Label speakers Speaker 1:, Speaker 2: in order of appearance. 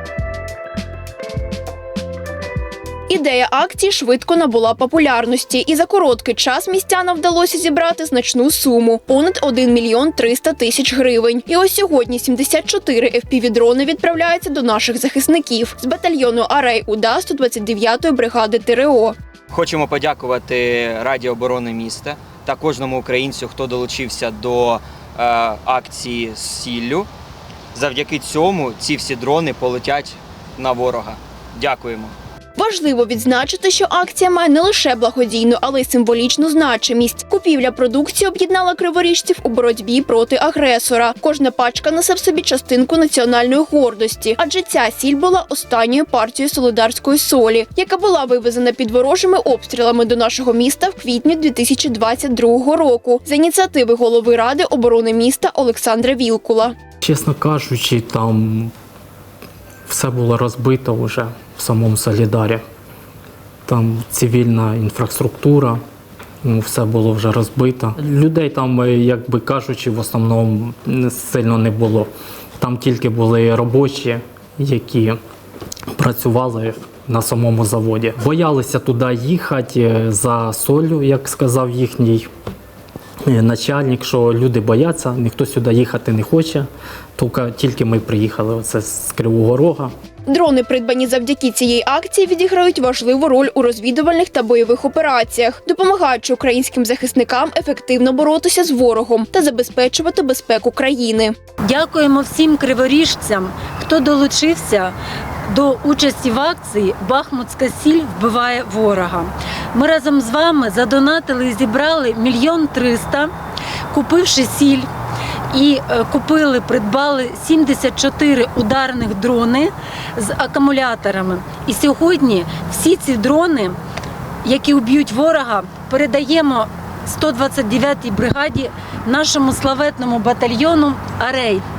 Speaker 1: Ідея акції швидко набула популярності, і за короткий час містянам вдалося зібрати значну суму понад 1 мільйон 300 тисяч гривень. І ось сьогодні 74 FPV-дрони відправляються до наших захисників з батальйону Арей УДА 129-ї бригади ТРО.
Speaker 2: Хочемо подякувати Раді оборони міста та кожному українцю, хто долучився до е, акції з сіллю. Завдяки цьому ці всі дрони полетять на ворога. Дякуємо.
Speaker 1: Важливо відзначити, що акція має не лише благодійну, але й символічну значимість. Купівля продукції об'єднала криворіжців у боротьбі проти агресора. Кожна пачка несе в собі частинку національної гордості, адже ця сіль була останньою партією солидарської солі, яка була вивезена під ворожими обстрілами до нашого міста в квітні 2022 року за ініціативи голови ради оборони міста Олександра Вілкула.
Speaker 3: Чесно кажучи, там все було розбито вже в самому Солідарі. Там цивільна інфраструктура, ну, все було вже розбито. Людей там, е, як би кажучи, в основному сильно не було. Там тільки були робочі, які працювали на самому заводі. Боялися туди їхати е, за солью, як сказав їхній начальник, що люди бояться, ніхто сюди їхати не хоче. Тільки, тільки ми приїхали оце з Кривого Рога.
Speaker 1: Дрони, придбані завдяки цієї акції, відіграють важливу роль у розвідувальних та бойових операціях, допомагаючи українським захисникам ефективно боротися з ворогом та забезпечувати безпеку країни.
Speaker 4: Дякуємо всім криворіжцям, хто долучився до участі в акції Бахмутська сіль вбиває ворога. Ми разом з вами задонатили і зібрали мільйон триста, купивши сіль. І е, купили, придбали 74 ударних дрони з акумуляторами. І сьогодні всі ці дрони, які уб'ють ворога, передаємо 129-й бригаді нашому славетному батальйону Арей.